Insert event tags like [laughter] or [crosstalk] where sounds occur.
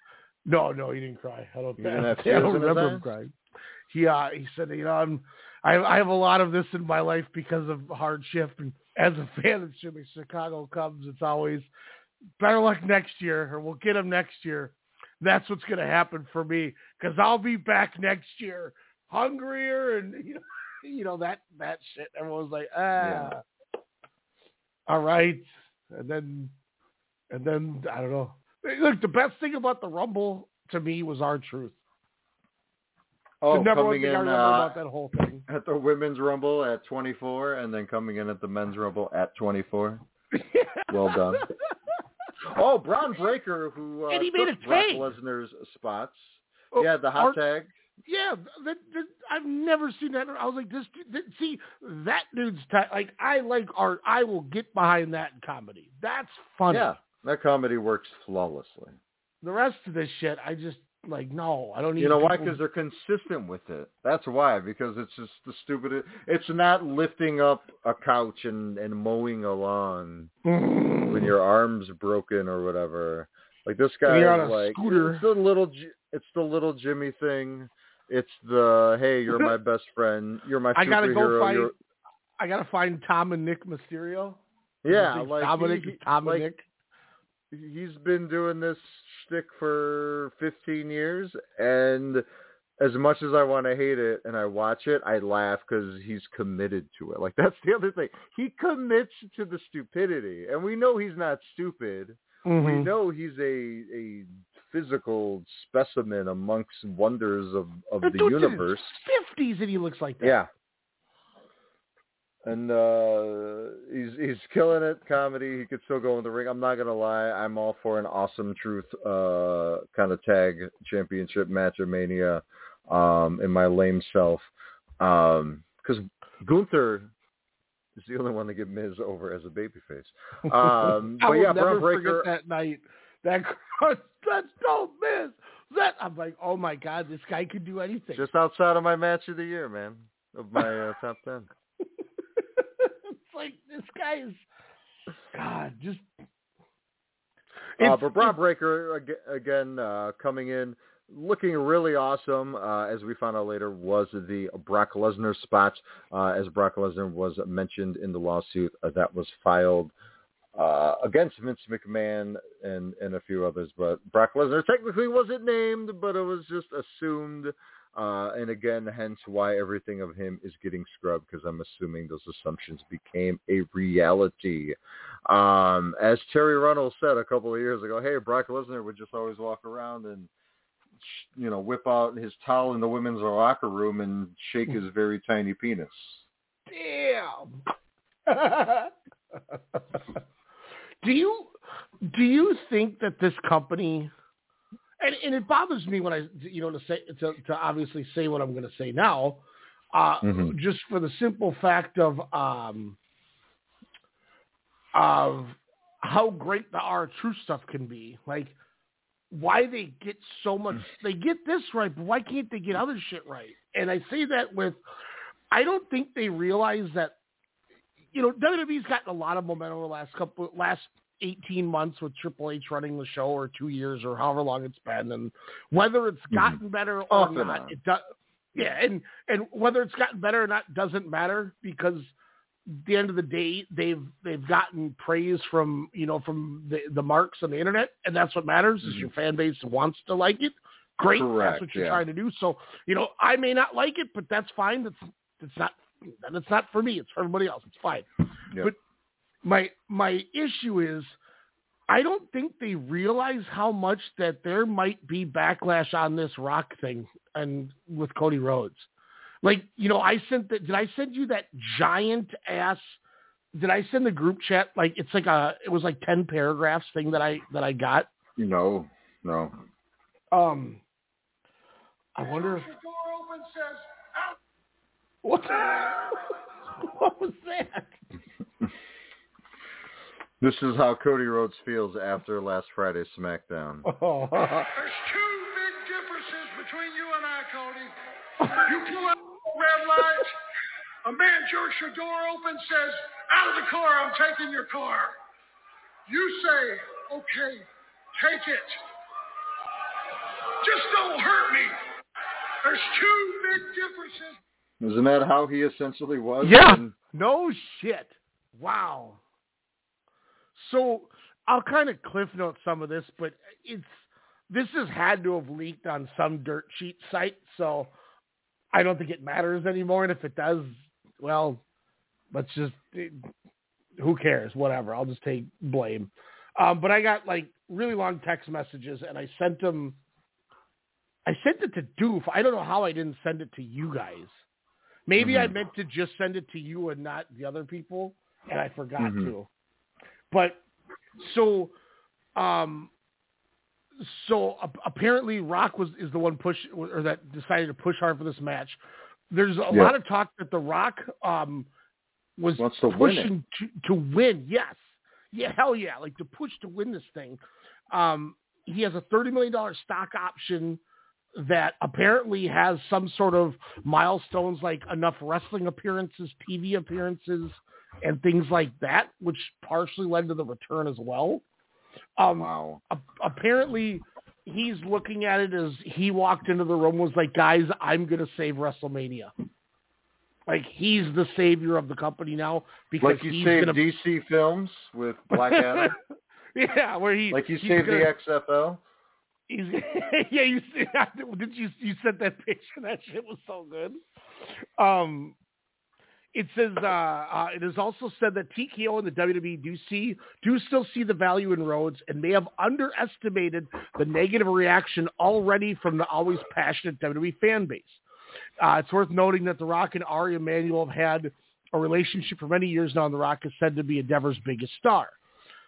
no, no, he didn't cry. I don't. He [laughs] think have I don't remember him crying. He uh, he said, you know, I'm, I I have a lot of this in my life because of hardship, and as a fan of the Chicago Cubs, it's always better luck next year, or we'll get him next year. That's what's going to happen for me because I'll be back next year, hungrier, and you [laughs] know, you know that that shit. Everyone's like, ah, Yeah. All right, and then and then I don't know. Look, the best thing about the Rumble to me was R-Truth. Oh, the number one coming thing in I remember uh, about that whole thing. at the women's rumble at 24, and then coming in at the men's rumble at 24. [laughs] Well done. Oh, Bron Breakker, who uh, And he made took a Brock. Lesnar's spots. Oh, yeah, the hot Art- tag. Yeah, that, that, I've never seen that. I was like, this. That, see, that dude's t- like, I like art. I will get behind that in comedy. That's funny. Yeah, that comedy works flawlessly. The rest of this shit, I just like, no, I don't need. You know why? Because they're consistent with it. That's why. Because it's just the stupid. It's not lifting up a couch and and mowing a lawn [laughs] when your arm's broken or whatever. Like this guy is on a like scooter. it's the little it's the little Jimmy thing. It's the hey, you're my best friend. You're my superhero. [laughs] I gotta go find. You're- I gotta find Tom and Nick Mysterio. yeah, I like Dominik, he- he- Tom like, and Nick. he's been doing this shtick for 15 years, and as much as I want to hate it and I watch it, I laugh because he's committed to it. Like [laughs] that's the other thing. He commits to the stupidity, and we know he's not stupid. We Mhm. know he's a a physical specimen amongst wonders of of the his universe. Fifties, and he looks like that. Yeah. And uh he's he's killing it comedy. He could still go in the ring. I'm not gonna lie, I'm all for an awesome truth uh kind of tag championship match at Mania um in my lame self. Um because Gunther is the only one to get Miz over as a babyface. [laughs] Um but yeah, Bron Breakker that night. That [laughs] crowd, that's no miss. That I'm like, oh my god, this guy could do anything. just outside of my match of the year, man. Of my uh, [laughs] top ten. [laughs] it's like this guy is, God, just. Uh, but Bron Breakker again uh, coming in, looking really awesome. Uh, as we found out later, was the Brock Lesnar spot. Uh, as Brock Lesnar was mentioned in the lawsuit uh, that was filed uh, against Vince McMahon and and a few others. But Brock Lesnar technically wasn't named, but it was just assumed. Uh, and again, hence why everything of him is getting scrubbed because I'm assuming those assumptions became a reality. Um, as Terri Runnels said a couple of years ago, hey, Brock Lesnar would just always walk around and, you know, whip out his towel in the women's locker room and shake his very tiny penis. Damn. [laughs] do you do you think that this company and, and it bothers me when I you know to say to, to obviously say what I'm going to say now, uh, Mhm. just for the simple fact of um, of how great the R true stuff can be. Like why they get so much they get this right, but why can't they get other shit right? And I say that with I don't think they realize that you know, WWE's gotten a lot of momentum over the last couple last eighteen months with Triple H running the show or two years or however long it's been and whether it's gotten better or not, it does yeah, and and whether it's gotten better or not doesn't matter because at the end of the day they've they've gotten praise from you know from the the marks on the internet and that's what matters is your fan base wants to like it. Great Correct, that's what you're yeah. trying to do. So you know i may not like it but that's fine. That's it's not and it's not for me it's for everybody else it's fine [laughs] Yeah. but my my issue is I don't think they realize how much that there might be backlash on this rock thing and with Cody Rhodes. Like, you know, I sent that did I send you that giant ass did I send the group chat like it's like a it was like ten paragraphs thing that I that I got. No, no. Um, I wonder if what [laughs] what was that? This is how Cody Rhodes feels after last Friday's SmackDown. [laughs] Oh. There's two big differences between you and I, Cody. You pull out the red light, a man jerks your door open, says, out of the car, I'm taking your car. You say, okay, take it. Just don't hurt me. There's two big differences. Isn't that how he essentially was? Yeah. And- No shit. Wow. So I'll kind of cliff note some of this, but it's this has had to have leaked on some dirt sheet site, so I don't think it matters anymore. And if it does, well, let's just who cares? Whatever. I'll just take blame. Um, but I got like really long text messages, and I sent them. I sent it to Doof. I don't know how I didn't send it to you guys. Maybe I Mhm. meant to just send it to you and not the other people, and I forgot Mhm. to. But so, um, so ap- apparently Rock was is the one push or that decided to push hard for this match. There's a Yeah. lot of talk that the Rock um was to win pushing to, to win. Yes, yeah, hell yeah, like to push to win this thing. Um, he has a thirty million dollar stock option that apparently has some sort of milestones like enough wrestling appearances, TV appearances, and things like that, which partially led to the return as well. Um, wow. a- apparently, he's looking at it as he walked into the room was like, guys, I'm going to save WrestleMania. Like he's the savior of the company now because Like you he's saved gonna... DC films with Black Adam. [laughs] yeah, where he like you saved gonna- the XFL. He's, [laughs] yeah, you see, [laughs] did you you sent that picture? [laughs] That shit was so good. Um, it says uh, uh, it is also said that TKO and the WWE do see do still see the value in Rhodes and may have underestimated the negative reaction already from the always passionate WWE fan base. Uh, it's worth noting that The Rock and Ari Emanuel have had a relationship for many years now, and The Rock is said to be Endeavor's biggest star.